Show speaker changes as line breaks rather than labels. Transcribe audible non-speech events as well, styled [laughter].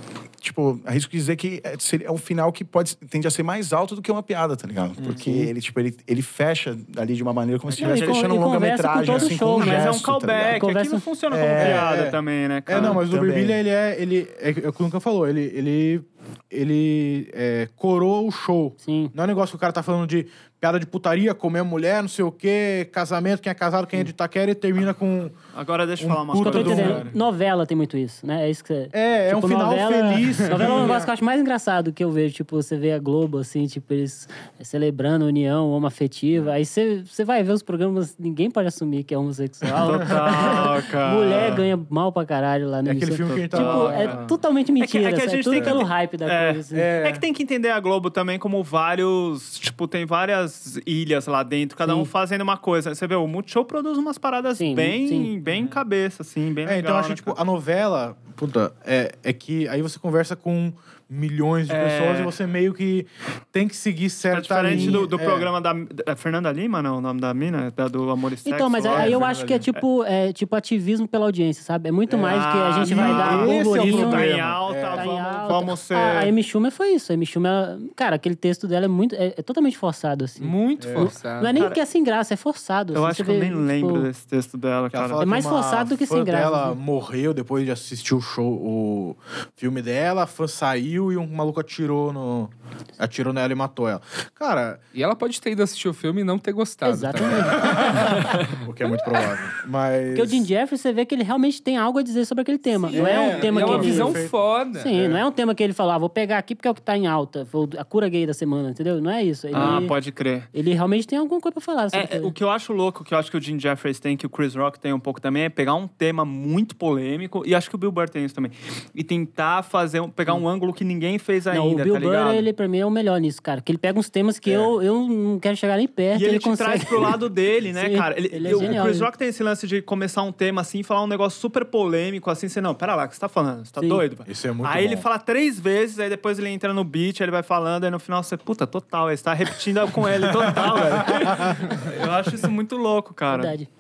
Tipo, arrisco de dizer que é, seria- é um final que pode, tende a ser mais alto do que uma piada, tá ligado?
Hum,
Porque ele, tipo, ele, ele fecha ali de uma maneira como se
Não, e
estivesse
con-
fechando
e
um
conversa com
longa-metragem,
todo
assim, com
show,
um
né?
gesto,
Mas é um
tá ligado?
callback,
Conversa-
aqui não funciona como piada também, né,
É,
cara?
não, mas o
também.
Birbilha, ele é. Ele, é, é o que o Nunca falou, ele. ele, ele é, coroa o show.
Sim.
Não é um negócio que o cara tá falando de piada de putaria, comer mulher, não sei o quê, casamento, quem é casado, quem é de Itaquera e termina com.
Agora deixa eu
Um
falar uma
puta
Eu tô
coisa.
do
entendendo.
cara.
Novela tem muito isso, né? É isso que você...
É, é um final feliz.
[laughs] Novela é um
que-
negócio que eu acho mais engraçado que eu vejo. Tipo, você vê a Globo, assim, tipo, eles celebrando a união homoafetiva. Aí você, você vai ver os programas, ninguém pode assumir que é homossexual.
Total,
[laughs]
cara.
Mulher ganha mal pra caralho lá no
É aquele filme que a gente tava.
Tipo, é totalmente mentira.
é que a
sabe?
gente
tudo
tem que-
pelo hype da
É,
coisa. assim.
É que tem que entender a Globo também como vários. Tipo, tem várias ilhas lá dentro, cada um
Sim.
fazendo uma coisa. Você vê, o Multishow produz umas paradas
Sim,
bem,
sim. É.
bem cabeça, assim, bem legal.
É, então eu acho
né,
que, tipo,
cara?
a novela, puta, é, é que aí você conversa com milhões de
É.
pessoas e você meio que tem que seguir
Tá
certa
diferente
linha.
do, do
É.
programa da, da Fernanda Lima, não? O nome da mina? Da, do Amor e Sexo,
Então, mas
lá.
aí eu acho que é tipo, é tipo ativismo pela audiência, sabe? É muito mais do que a gente
Ah,
vai dar
esse é o
burburinho.
Tá em
problema.
alta,
É.
tá em
vamos,
alta.
vamos ser.
Ah, a Amy Schumer foi isso. A Amy Schumer, ela- cara, aquele texto dela é muito, é, é totalmente forçado, assim.
Muito forçado.
Não é nem
Cara,
que é sem graça, é forçado.
eu
assim,
acho
você
que eu
vê,
nem
tipo,
lembro desse texto dela,
Que ela
cara.
fala
É mais
que uma
forçado do que
fã
sem graça,
dela
assim.
morreu depois de assistir o show, o filme dela, a fã saiu e um maluco atirou no. Atirou nela e matou ela. Cara,
E ela pode ter ido assistir o filme e não ter gostado.
Exatamente.
também.
o que é muito
[laughs]
provável. Mas.
Porque o Jim Jeffries, você vê que ele realmente tem algo a dizer sobre aquele tema. não é,
é,
um tema
E é
que
uma
ele...
visão foda.
Sim, não é um tema que ele falou, ah, vou pegar aqui porque é o que tá em alta. Foi o- a cura gay da semana, entendeu? Não é isso. Ele,
Ah, pode crer.
ele realmente tem alguma coisa pra falar. sobre
É, é,
aquilo.
o que eu acho louco, que eu acho que o Jim Jeffries tem, que o Chris Rock tem um pouco também, é pegar um tema muito polêmico, e acho que o Bill Burr tem isso também, e tentar fazer, um- pegar um ângulo que ninguém fez ainda,
Não, o Bill
tá ligado? É.
Burr, ele pra mim é o melhor nisso, cara. Que ele pega uns temas que eu, eu não quero chegar nem perto.
E ele, te
consegue...
traz pro
[laughs]
lado dele, né,
Sim,
cara? Ele,
ele é
eu-
genial,
o Chris
ele-
Rock tem esse lance de começar um tema assim, falar um negócio super polêmico, assim, você não, pera lá, o que você tá falando? Você tá
Sim.
doido, velho?
Isso é muito
Aí ele
bom.
fala três vezes, aí depois ele entra no beat, aí ele vai falando, aí no final você, puta, total, aí você tá repetindo com ele, total,
[laughs]
velho. Eu acho isso muito louco, cara.
Verdade.